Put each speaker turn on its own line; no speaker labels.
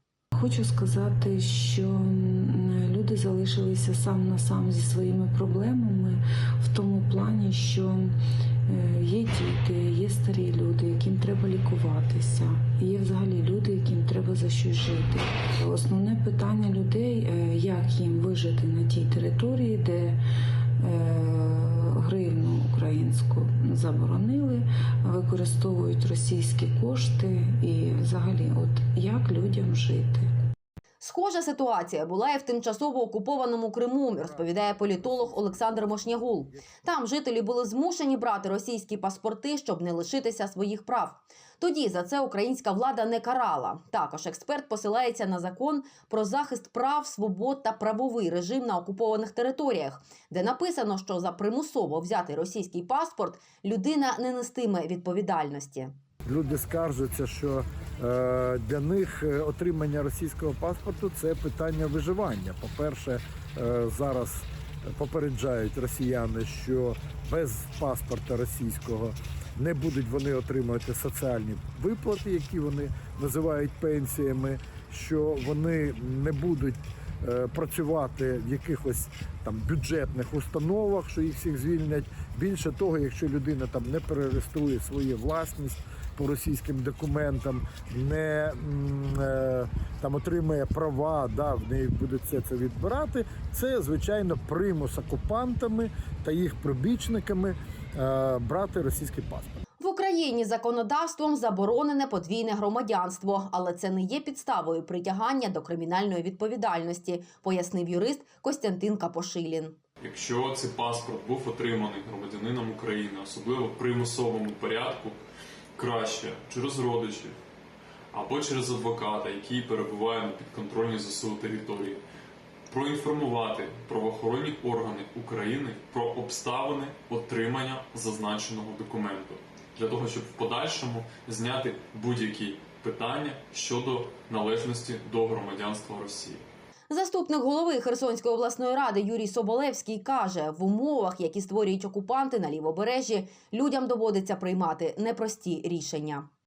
Хочу сказати, що люди залишилися сам на сам зі своїми проблемами в тому плані, що є діти, є старі люди, яким треба лікуватися, є взагалі люди, яким треба за щось жити. Основне питання людей, е, як їм вижити на тій території, де е, гривну українську заборонили, використовують російські кошти і взагалі, от як людям жити.
Схожа ситуація була і в тимчасово окупованому Криму, розповідає політолог Олександр Мошнягул. Там жителі були змушені брати російські паспорти, щоб не лишитися своїх прав. Тоді за це українська влада не карала. Також експерт посилається на закон про захист прав, свобод та правовий режим на окупованих територіях, де написано, що за примусово взятий російський паспорт людина не нестиме відповідальності.
Люди скаржаться, що для них е, отримання російського паспорту це питання виживання. По-перше, е, зараз попереджають росіяни, що без паспорта російського не будуть вони отримувати соціальні виплати, які вони називають пенсіями, що вони не будуть е, працювати в якихось там бюджетних установах, що їх всіх звільнять. Більше того, якщо людина там не перереєструє свою власність по російським документам, не е, там отримує права, да, в неї будуть все це відбирати. Це звичайно примус окупантами та їх прибічниками е, брати російський паспорт.
Україні законодавством заборонене подвійне громадянство, але це не є підставою притягання до кримінальної відповідальності, пояснив юрист Костянтин Капошилін.
Якщо цей паспорт був отриманий громадянином України, особливо в примусовому порядку, краще через родичів або через адвоката, який перебуває на підконтрольній ЗСУ території, проінформувати правоохоронні органи України про обставини отримання зазначеного документу для того, щоб в подальшому зняти будь-які питання щодо належності до громадянства Росії.
Заступник голови Херсонської обласної ради Юрій Соболевський каже: в умовах, які створюють окупанти на лівобережжі, людям доводиться приймати непрості рішення.